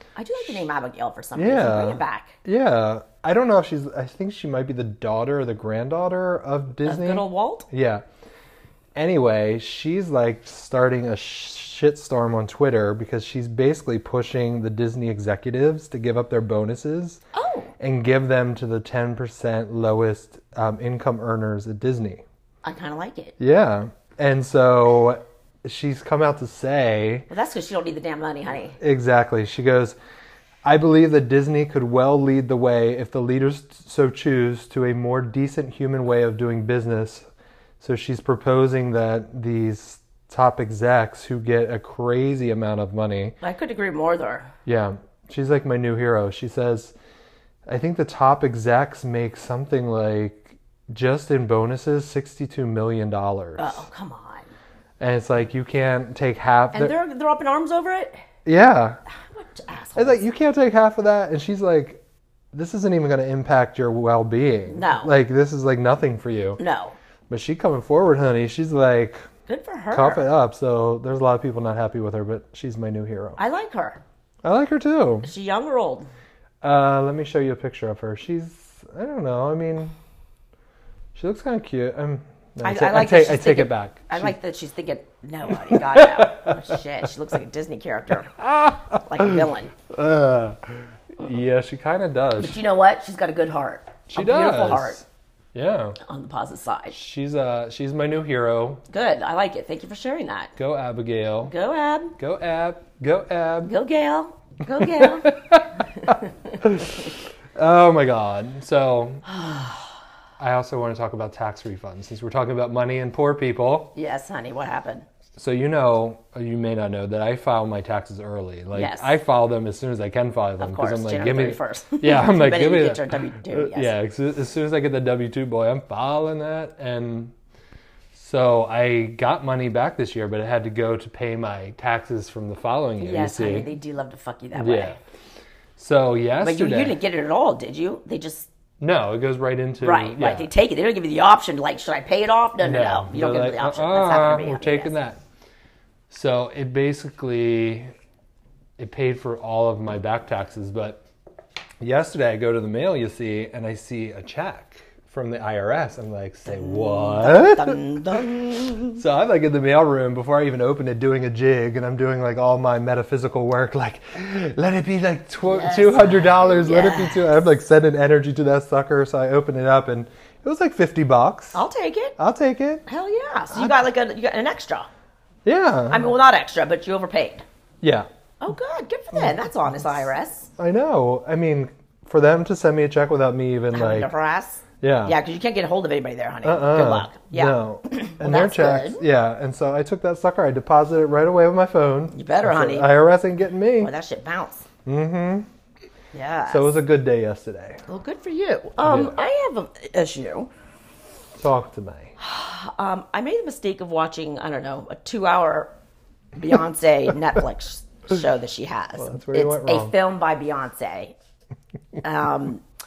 I do like the name Abigail for some Yeah. reason. Bring it back. Yeah. I don't know if she's, I think she might be the daughter or the granddaughter of Disney. Good old Walt. Yeah. Anyway, she's like starting a shitstorm on Twitter because she's basically pushing the Disney executives to give up their bonuses Oh, and give them to the 10% lowest um, income earners at Disney. I kind of like it. Yeah. And so she's come out to say Well, that's because she don't need the damn money, honey. Exactly. She goes, I believe that Disney could well lead the way if the leaders so choose to a more decent human way of doing business. So she's proposing that these top execs who get a crazy amount of money. I could agree more there. Yeah, she's like my new hero. She says, I think the top execs make something like just in bonuses $62 million. Oh, come on. And it's like, you can't take half. And they're they're up in arms over it. yeah. What It's assholes? like you can't take half of that, and she's like, "This isn't even going to impact your well-being. No. like this is like nothing for you." no, But she coming forward, honey. She's like, good for her. "Cough it up." So there's a lot of people not happy with her, but she's my new hero. I like her. I like her too. Is she young or old? Uh, let me show you a picture of her. She's, I don't know. I mean, she looks kind of cute. Um, no, I, I- ta- I like I take, that I she's take it thinking- back. I like that she's thinking, no, honey, God, no. Oh, shit, she looks like a Disney character, like a villain. Uh, yeah, she kind of does. But you know what? She's got a good heart. She a does. Beautiful heart Yeah, on the positive side. she's uh, she's my new hero. Good. I like it. Thank you for sharing that. Go Abigail. Go, Ab. Go Ab. Go Ab. Go, Gail. Go, Gail. Oh my God. So I also want to talk about tax refunds since we're talking about money and poor people. yes, honey. What happened? So you know, or you may not know that I file my taxes early. Like Yes. I file them as soon as I can file them Of course, I'm like, January give me first. Yeah, I'm like, give me get the- Uh, your W two. Yes. Yeah, 'cause as soon as I get the W two boy, I'm filing that, and so I got money back this year, but it had to go to pay my taxes from the following year. Yes, you see, honey. They do love to fuck you that yeah. way. So But you, yesterday, you didn't get it at all, did you? They just no, it goes right into right, yeah. right. They take it. They don't give you the option. Like, should I pay it off? No, no, Yeah, no. You don't they're give them the like, option. "Uh-uh, That's happened to me. We're taking that. So it basically it paid for all of my back taxes, but yesterday I go to the mail, you see, and I see a check from the IRS. I'm like, say Mm. what? Dun, dun. So I'm like in the mail room before I even open it, doing a jig, and I'm doing like all my metaphysical work, like let it be like tw- two hundred dollars, let it be two. I'm like sending energy to that sucker. So I open it up, and it was like fifty bucks. I'll take it. I'll take it. Hell yeah! So you got like a you got an extra. Yeah. I mean, well, not extra, but you overpaid. yeah. Oh, good, good for them. That's honest IRS. I know. I mean, for them to send me a check without me even Like, like, IRS. yeah, Yeah, because you can't get a hold of anybody there, honey. Uh-uh. Good luck. Yeah. No. and their that's checks. good. Yeah. And so I took that sucker. I deposited it right away with my phone. You better, honey. IRS ain't getting me. Boy, that shit bounced. Mm-hmm. Yeah. So it was a good day yesterday. well, good for you. Um, I have an issue. Talk to me. Um, I made the mistake of watching I don't know a two-hour Beyonce Netflix show that she has. that's where it's you went a wrong. film by Beyonce. Um,